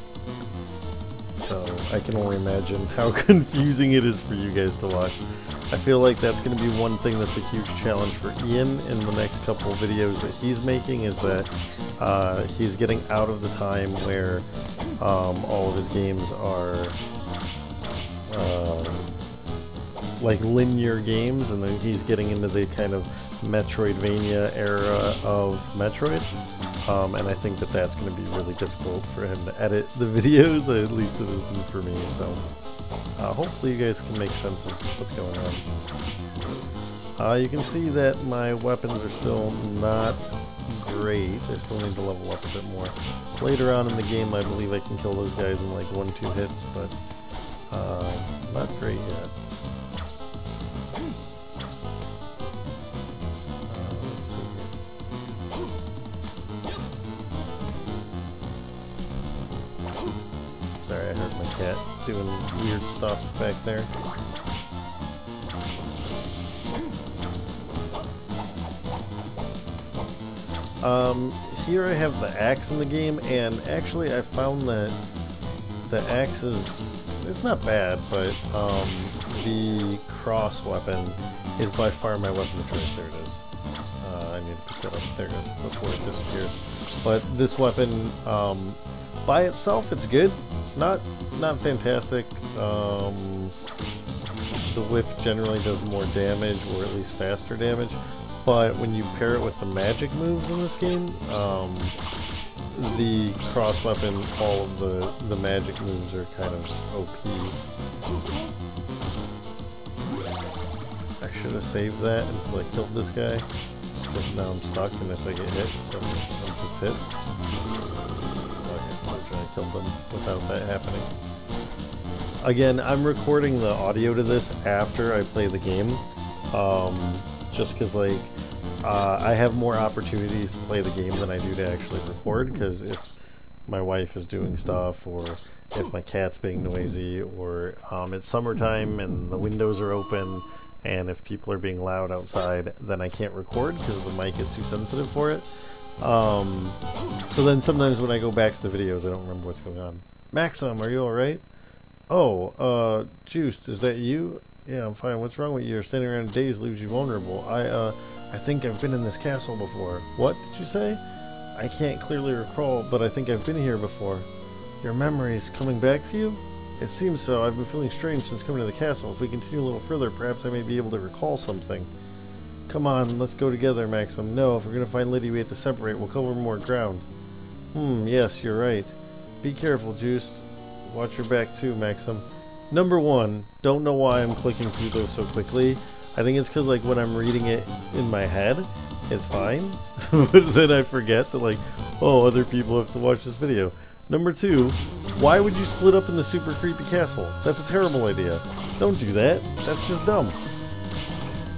so I can only imagine how confusing it is for you guys to watch. I feel like that's going to be one thing that's a huge challenge for Ian in the next couple videos that he's making is that uh, he's getting out of the time where um, all of his games are uh, like linear games and then he's getting into the kind of Metroidvania era of Metroid. Um, and I think that that's going to be really difficult for him to edit the videos, at least it has been for me, so... Uh, hopefully you guys can make sense of what's going on. Uh, you can see that my weapons are still not great. I still need to level up a bit more. Later on in the game, I believe I can kill those guys in like one, two hits, but uh, not great yet. Sorry, I heard my cat doing weird stuff back there. Um, here I have the axe in the game, and actually I found that the axe is, it's not bad, but um, the cross weapon is by far my weapon of choice. There it is. Uh, I need to pick that up. There it goes, before it disappears. But this weapon, um, by itself, it's good. Not not fantastic. Um, the whip generally does more damage, or at least faster damage. But when you pair it with the magic moves in this game, um, the cross weapon, all of the, the magic moves are kind of OP. I should have saved that until I killed this guy. Now I'm stuck, and if I get hit, I'm, just hit. Okay, I killed them without that happening. Again, I'm recording the audio to this after I play the game. Um, just because, like, uh, I have more opportunities to play the game than I do to actually record, because if my wife is doing stuff, or if my cat's being noisy, or um, it's summertime and the windows are open, and if people are being loud outside, then I can't record because the mic is too sensitive for it. Um, so then sometimes when I go back to the videos, I don't remember what's going on. Maxim, are you alright? Oh, uh, Juste, is that you? Yeah, I'm fine. What's wrong with you? Standing around daze leaves you vulnerable. I, uh, I think I've been in this castle before. What did you say? I can't clearly recall, but I think I've been here before. Your memories coming back to you? It seems so. I've been feeling strange since coming to the castle. If we continue a little further, perhaps I may be able to recall something. Come on, let's go together, Maxim. No, if we're going to find Lydie, we have to separate. We'll cover more ground. Hmm, yes, you're right. Be careful, Juste. Watch your back too, Maxim. Number one, don't know why I'm clicking through those so quickly. I think it's because like when I'm reading it in my head, it's fine. but then I forget that like, oh, other people have to watch this video. Number two, why would you split up in the super creepy castle? That's a terrible idea. Don't do that. That's just dumb.